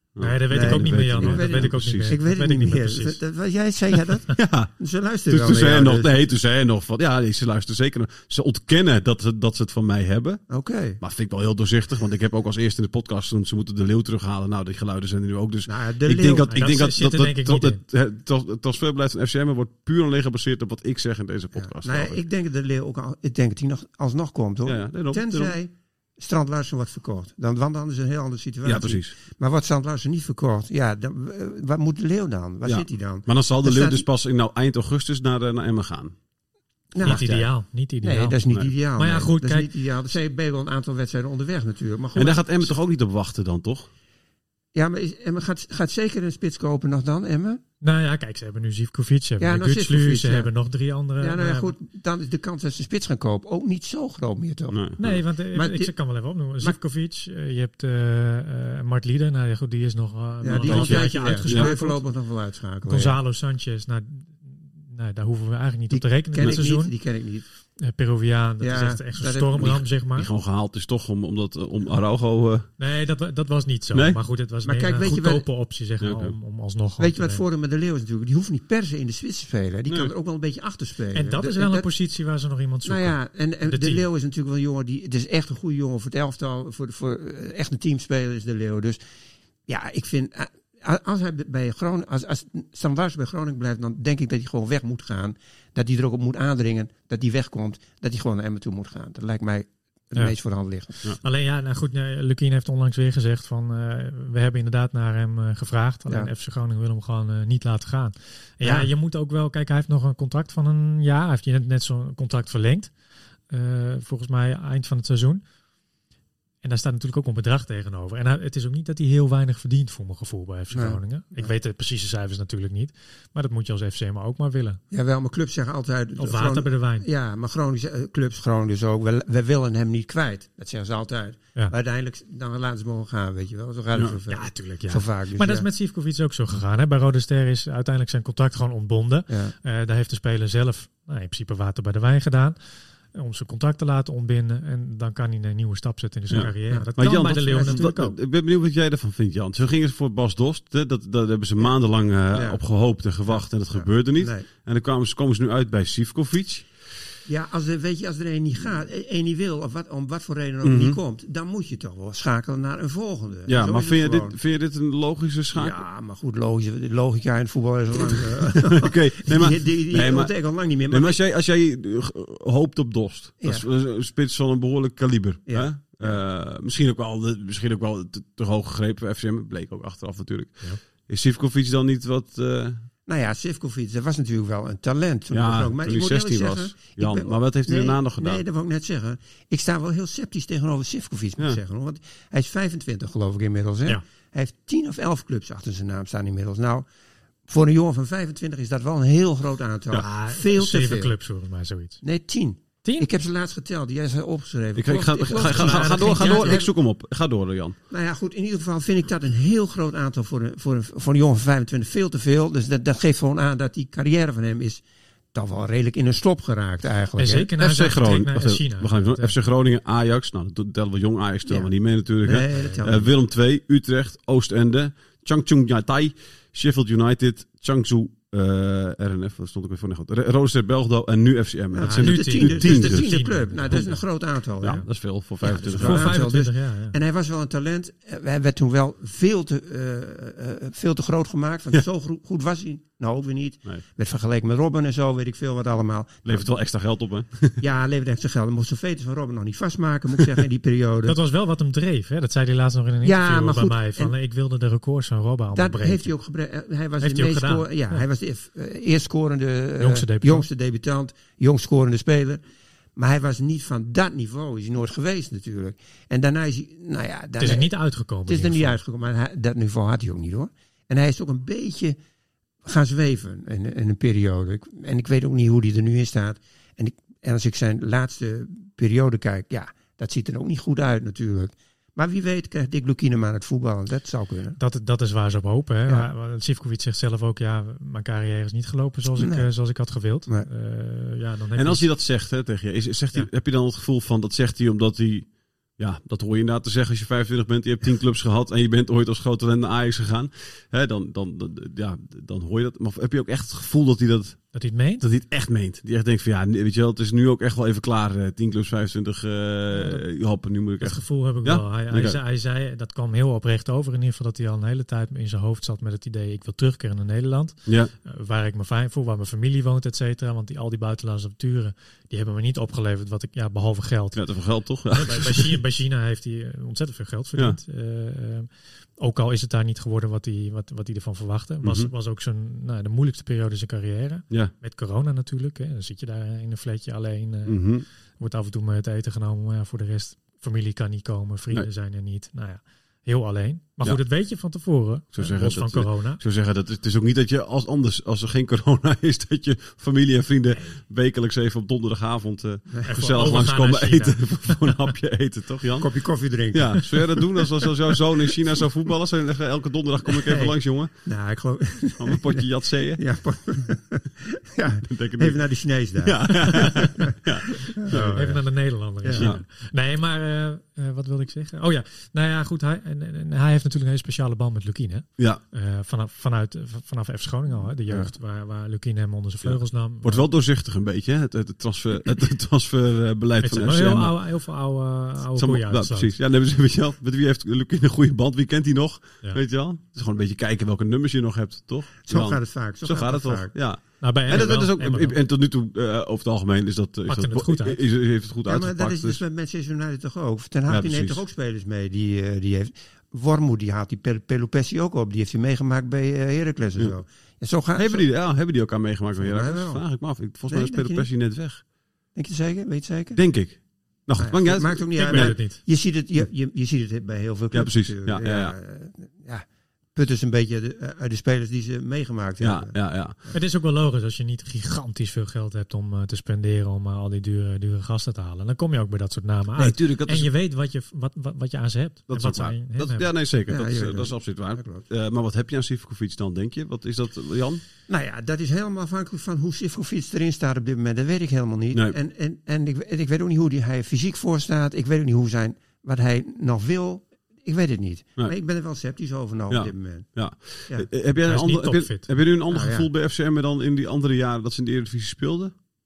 Nee, dat weet Nee, ik ook niet meer, Jan. Dat weet ik ook niet Precies. meer. Ik weet het niet meer. precies. Dat- jij zei jij dat? Ja. Ze luisteren Dus wel toen zei nog, dus- nee, toen zei hij nog van, ja, nee, ze luisteren zeker nog. Ze ontkennen dat, ze- dat ze het van mij hebben. Oké. Maar vind ik wel heel doorzichtig, want ik heb ook als eerste in de podcast toen ze moeten de leeuw terughalen. Nou, die geluiden zijn er nu ook. Dus Nou, de ik leeuw- denk dat, ik dat denk dat, zit dat, dat, denk ik dat niet het, het, trans- het transferbeleid van FCM wordt puur en alleen gebaseerd op wat ik zeg in deze podcast. Nou ja, ik denk dat de leeuw ook al, ik denk dat hij nog alsnog komt hoor. Ja, ja, daarom, Tenzij. Strand Larsen wordt verkocht. Dan, want dan is het een heel andere situatie. Ja, precies. Maar wordt Strand Larsen niet verkocht, ja, dan, eh, wat moet de leeuw dan? Waar Ja. zit hij dan? Maar dan zal de leeuw dus pas in nou, eind augustus naar, naar Emmen gaan. Nou, Niet ideaal. Niet ideaal. Nee, dat is niet Nee. ideaal. Maar ja, goed, dat kijk- is niet ideaal. Er zijn ben je wel een aantal wedstrijden onderweg natuurlijk. Maar goed, En daar gaat Emmen toch ook niet op wachten dan, toch? ja, maar is, Emmen gaat, gaat zeker een spits kopen nog dan, Emmen? Nou ja, kijk, ze hebben nu Zivkovic, ze hebben Ja, nou, Gutslu, ze ja. hebben nog drie andere. ja, nou ja, goed. Dan is de kans dat ze spits gaan kopen ook niet zo groot meer, toch? Nee. Nee, want eh, Maar ik dit- kan wel even opnoemen. Zivkovic, eh, je hebt eh eh Mart Lieden, nou ja, goed, die is nog, uh, Ja, die een is een jaartje tijdje weg. Die uitgeschakeld. wil je voorlopig nog wel uitschakelen. Gonzalo Sanchez, nou, nou, daar hoeven we eigenlijk niet Die op te rekenen ken dit seizoen. niet, die ken ik niet. Eh, Peruviaan, dat Ja, is echt, echt zo'n stormram, zeg maar. Die gewoon gehaald is toch om, omdat, eh, om Araujo... eh, Nee, dat, dat was niet zo. Nee? Maar goed, het was Maar kijk, een weet goedkope optie, zeg maar, Ja, om, om alsnog... Weet je wat nemen. voordeel met de Leeuw is natuurlijk? Die hoeft niet per se in de spits te spelen. Die Nee. kan er ook wel een beetje achter spelen. En dat is wel een positie waar ze nog iemand Nou zoeken. ja, en, en De de. Leeuw is natuurlijk wel een jongen die. Het is echt een goede jongen voor het elftal. Voor, voor echt een teamspeler is de Leeuw. Dus ja, ik vind. Als hij bij Groningen, als, als bij Groningen blijft, dan denk ik dat hij gewoon weg moet gaan. Dat hij er ook op moet aandringen dat hij wegkomt. Dat hij gewoon naar Emmen toe moet gaan. Dat lijkt mij het Ja. meest voor de hand liggen. Alleen ja, nou goed, nee, Lukien heeft onlangs weer gezegd van eh, we hebben inderdaad naar hem eh, gevraagd. Alleen Ja. FC Groningen wil hem gewoon eh, niet laten gaan. En ja. Ja. je moet ook wel, kijk, hij heeft nog een contract van een jaar. Hij heeft je net, net zo'n contract verlengd. Volgens mij eind van het seizoen. En daar staat natuurlijk ook een bedrag tegenover. En het is ook niet dat hij heel weinig verdient voor mijn gevoel bij FC Nee. Groningen. Ik weet de precieze cijfers natuurlijk niet. Maar dat moet je als FCM ook maar willen. Ja, wel, mijn clubs zeggen altijd. Of Groningen- water bij de wijn. Ja, maar Groningen, eh, clubs, Groningen dus ook. We, we willen hem niet kwijt. Dat zeggen ze altijd. Ja. Maar uiteindelijk, dan laten ze mogen gaan, weet je wel. Zo gaat het Ja. zo, ver. Ja, natuurlijk. Ja. zo vaak. Dus Maar dat is met Sivkovic ook zo gegaan. Hè? Bij Rode Ster is uiteindelijk zijn contract gewoon ontbonden. Eh, daar heeft de speler zelf nou, in principe water bij de wijn gedaan. Om zijn contract te laten ontbinden. En dan kan hij een nieuwe stap zetten in zijn Ja. carrière. Ja. Dat Maar kan Jan, bij de wat- Leeuw wat- natuurlijk wat- ook. Ik ben benieuwd wat jij ervan vindt, Jan. Zo ging het voor Bas Dost. hè. Dat, dat hebben ze maandenlang eh, Ja. op gehoopt en gewacht en dat gebeurde niet. Nee. En dan kwamen ze, komen ze nu uit bij Sivkovic. Ja, als er, weet je, als er een niet gaat, eh, een niet wil, of wat, om wat voor reden ook Mhm. niet komt, dan moet je toch wel schakelen naar een volgende. Ja, maar vind je, dit, vind je dit een logische schakel? Ja, maar goed, logica in het voetbal is al lang. eh, Oké, nee, maar, die die, die nee, maar- al lang niet meer. nee, Maar, als jij, als jij eh, hoopt op Dost, Ja. dat is een spits van een behoorlijk kaliber. Ja. Hè? Eh, misschien ook wel, de- misschien ook wel te, te hoog gegrepen FCM. Bleek ook achteraf natuurlijk. Ja. Is Sivkovic dan niet wat... nou ja, Sivkovic, dat was natuurlijk wel een talent. Toen ja, hij toen maar hij ik moet 16 eerlijk was. zeggen, Jan, ben- maar wat heeft hij nee, daarna nog gedaan? Nee, dat wil ik net zeggen. Ik sta wel heel sceptisch tegenover Sivkovic, moet ik Ja. zeggen. Want hij is 25 geloof ik inmiddels. Hè? Ja. Hij heeft 10 of 11 clubs achter zijn naam staan inmiddels. Nou, voor een jongen van 25 is dat wel een heel groot aantal. Ja, veel te veel. clubs volgens mij, zoiets. Nee, 10. Tien? Ik heb ze laatst geteld. Die is opgeschreven. Ik, ik ga, ga, ga, door, ga door. Ik zoek hem op. Ga door, Jan. Nou ja, goed. In ieder geval vind ik dat een heel groot aantal voor een, voor een, voor een jongen van 25. Veel te veel. Dus dat, dat geeft gewoon aan dat die carrière van hem is toch wel redelijk in een stop geraakt En eigenlijk. hè. zeker FC zijn Groningen. naar Wacht even, China. we gaan even Dat, doen. FC Groningen, Ajax. Nou, dat tellen we jong Ajax tellen Ja. we niet mee natuurlijk. Nee, Eh. Willem II, Utrecht, Oostende, Changchun Yatai, Sheffield United, Changzhou, eh, RNF, dat stond ook weer voor. Nee, goed. Ro- Rode Ster Belgrado en nu FCM. Ja, dat zijn nu de, de tien. tiende, de dus de tiende. club. Nou, dat is een groot aantal. Ja, dat is veel voor Ja, 25 dat is voor wel jaar. dus- 25 jaar, ja. En hij was wel een talent. Eh, Hij werd toen wel veel te, eh, eh, veel te groot gemaakt. Want zo goed was hij. Nou, ook weer niet. Nee. Werd vergeleken met Robben en zo, weet ik veel wat allemaal. Levert wel extra geld op, hè? Ja, levert zijn geld. Dan moest de vetus van Robben nog niet vastmaken, moet ik zeggen, in die periode. Dat was wel wat hem dreef. Hè? Dat zei hij laatst nog in een Ja, interview maar bij goed, mij. Van, ik wilde de records van Robben allemaal Dat breken. heeft hij ook gebruikt. Hij was Heeft de hij ook meest ja, Ja. hij was de eh, eerst scorende, eh, Jongste debutant. jongste debutant, jongst scorende speler. Maar hij was niet van dat niveau, is hij nooit geweest natuurlijk. En daarna is hij, nou ja, Het is er niet uitgekomen. het is er niet uitgekomen. Maar hij- dat niveau had hij ook niet hoor. En hij is ook een beetje gaan zweven in, in een periode. En ik weet ook niet hoe hij er nu in staat. En, ik, en als ik zijn laatste periode kijk, ja, dat ziet er ook niet goed uit natuurlijk. Maar wie weet krijgt Dick maar het voetballen. Dat zou kunnen. Dat, dat is waar ze op hopen. Hè? Ja. Maar- maar Sivkovic zegt zelf ook, ja, mijn carrière is niet gelopen zoals, ik, Nee. eh, zoals ik had gewild. Nee. Eh, ja, dan heb En als hij dat zegt hè, tegen je, is, zegt hij, heb je dan het gevoel van dat zegt hij omdat hij Ja, dat hoor je inderdaad te zeggen als je 25 bent, je hebt 10 clubs gehad en je bent ooit als grote talent naar Ajax gegaan. Hè, dan, dan, dan, ja, dan hoor je dat. Maar heb je ook echt het gevoel dat hij dat, Dat hij het meent? dat hij het echt meent? Die echt denkt van ja, weet je wel, het is nu ook echt wel even klaar. eh, 10 clubs, 25 uh, hoppen, nu moet ik Dat echt... gevoel heb ik Ja? wel. Hij, hij, zei, hij zei, dat kwam heel oprecht over in ieder geval, dat hij al een hele tijd in zijn hoofd zat met het idee, ik wil terugkeren naar Nederland. Ja, eh, waar ik me fijn voel, waar mijn familie woont, et cetera. Want die, al die buitenlandse avonturen, die hebben me niet opgeleverd wat ik, ja, behalve geld. ja, te veel geld toch? Ja. Bij, bij, China, bij China heeft hij eh, ontzettend veel geld verdiend. Eh, ook al is het daar niet geworden wat hij, wat, wat hij ervan verwachtte. Was, Mhm. was ook zijn, nou, de moeilijkste periode in zijn carrière. ja. Met corona natuurlijk. Hè. Dan zit je daar in een flatje alleen. Mhm. Wordt af en toe met het eten genomen. Maar ja, voor de rest, familie kan niet komen. Vrienden Nee. zijn er niet. Nou ja, heel alleen. Maar Ja. goed, dat weet je van tevoren. eh, zeggen los van dat, corona. Zou zeggen, dat het is ook niet dat je als anders, als er geen corona is, dat je familie en vrienden wekelijks even op donderdagavond eh gezellig naar China. eten. voor een hapje eten, toch Jan? kopje koffie drinken. Ja, zou jij dat doen als, als, jouw zoon in China zou voetballen? Zou je zeggen, elke donderdag kom ik even langs, jongen. Nou, ik geloof... Om een potje jatseeën? ja, ja, Dat denk ik even niet. naar de Chinees daar. Ja. Oh, Even ja. naar de Nederlander in Ja. China. Nee, maar eh, eh, wat wilde ik zeggen? Oh ja, nou ja, goed. Hij, en, en- en hij heeft natuurlijk een hele speciale band met Lukien. Hè? ja, Eh, vanaf, vanuit, eh, vanaf F. Schoningen al, hè? de jeugd, waar, waar Lukien hem onder zijn vleugels nam. wordt wel doorzichtig een beetje, hè? Het, het, transfer, het transferbeleid Het van zijn FC. wel heel, oude, heel veel oude, oude allemaal- koeien ja, uitgesloten. precies. Ja, nee, weet je wel, met wie heeft Lukien een goede band? Wie kent hij nog? Ja. Weet je wel? Het is gewoon een beetje kijken welke nummers je nog hebt, toch? Zo Jan? gaat het vaak. Zo, Zo gaat het toch? vaak. Ja. Nou, bij En, dat, is ook, en tot nu toe, eh, over het algemeen, is dat, is dat het goed uit. Is, heeft het goed Ja, maar uitgepakt. dat is dus dus- met Manchester United toch ook. Ten Hag Ja, die neemt toch ook spelers mee die, eh, die heeft. Wormoed die haalt die Pel- Pelopessi ook op. Die heeft hij meegemaakt bij eh, Heracles en zo. Ja, zo hebben, die, ja, hebben die elkaar meegemaakt? Dat wel. vraag ik me af. Ik- Volgens Nee, mij is Persie net weg. Denk je zeker? Weet je zeker? Denk ik. Nou, Nou maakt het maakt ook niet Ik uit. weet het niet. Je ziet het, je, je, je ziet het bij heel veel clubs. precies. Ja, ja, ja. Put is een beetje de- eh, uit de spelers die ze meegemaakt Ja, hebben. ja, ja. Het is ook wel logisch als je niet gigantisch veel geld hebt om eh, te spenderen om eh, al die dure, dure gasten te halen. Dan kom je ook bij dat soort namen uit. Nee, tuurlijk. Dat en is, je weet wat je, wat, wat, wat je aan ze hebt. dat is wat waar. Dat, ja, nee, zeker. Ja, dat, is, dat het. is absoluut waar. Eh, maar wat heb je aan Sivkovic dan, denk je? Wat is dat, Jan? Nou ja, dat is helemaal afhankelijk van hoe Sivkovic erin staat op dit moment. Dat weet ik helemaal niet. Nee. En, en, en ik, en ik weet ook niet hoe die, hij fysiek voor staat. Ik weet ook niet hoe zijn, wat hij nog wil. Ik weet het niet. Nee. Maar ik ben er wel sceptisch over nou Ja. op dit moment. Ja. Ja. Eh, Heb, jij een ander, heb, je, topfit. heb je nu een ander Nou, ja. gevoel bij FCM dan in die andere jaren dat ze in de Eredivisie speelden?